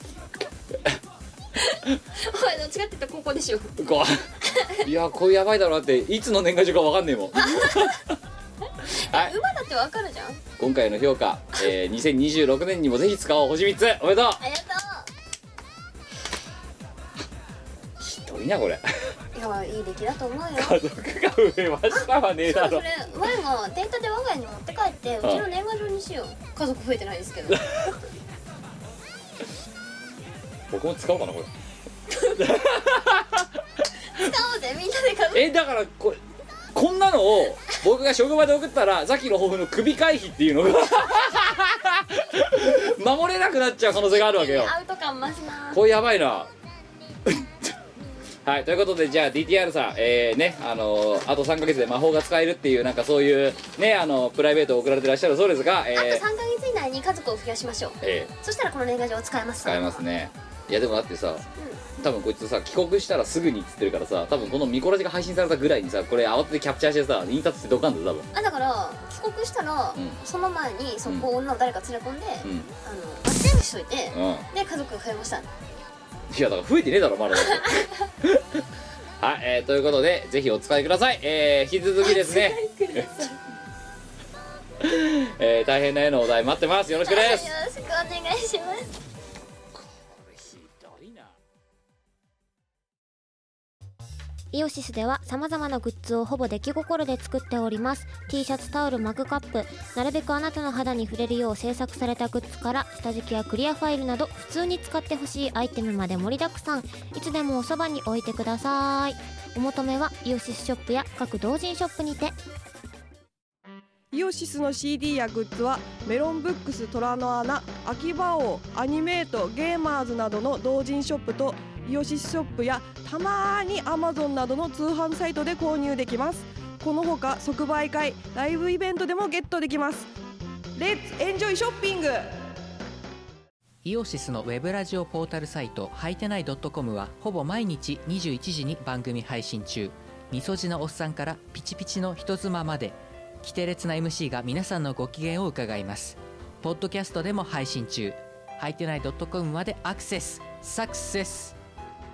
前どっちかって言ったらここでしょこういやこれやばいだろうなっていつの年賀状かわかんねえもんはい馬だってわかるじゃん今回の評価、えー、2026年にもぜひ使おう星3つおめでとうありがとひどいなこれういやいい出来だと思うよ家族が増えましたはねえしかだもそろれ前がデータで我が家に持って帰ってうちの年賀状にしよう家族増えてないですけど僕も使おうかなこれ使おうぜみんなで家族えだからこれこんなのを僕が職場で送ったらさっきの抱負の首回避っていう のが守れなくなっちゃう可能性があるわけよ アウト感増すなこれやばいなはいということでじゃあ DTR さんえー、ねあのーあと3ヶ月で魔法が使えるっていうなんかそういうねあのプライベートを送られてらっしゃるそうですがえあと3ーヶ月以内に家族を増やしましょうえーそしたらこの年賀状を使えます使えますねいやでもだってさ多分こいつさ帰国したらすぐにっつってるからさ多分このミコラジが配信されたぐらいにさこれ慌ててキャプチャーしてさ印刷してどかんだよ多分あだから帰国したら、んその前にそこを女を誰か連れ込んで、うんあのバッテンしといて、うんで家族が増えましたいやだから増えてねえだろまだだって はい、えーということでぜひお使いくださいえー、引き続きですね、 えー、大変な絵のお題待ってますよろしくはいでよすろしくお願いしますイオシスでは様々なグッズをほぼ出来心で作っております T シャツタオルマグカップなるべくあなたの肌に触れるよう制作されたグッズから下敷きやクリアファイルなど普通に使ってほしいアイテムまで盛りだくさんいつでもおそばに置いてくださいお求めはイオシスショップや各同人ショップにてイオシスの CD やグッズはメロンブックス虎の穴秋葉王アニメートゲーマーズなどの同人ショップとイオシスショップやたまーに Amazon などの通販サイトで購入できますこのほか即売会ライブイベントでもゲットできますレッツエンジョイショッピングイオシスのウェブラジオポータルサイトはいてない .com はほぼ毎日21時に番組配信中みそじのおっさんからピチピチの人妻まで規定列な MC が皆さんのご機嫌を伺いますポッドキャストでも配信中はいてない .com までアクセスサクセス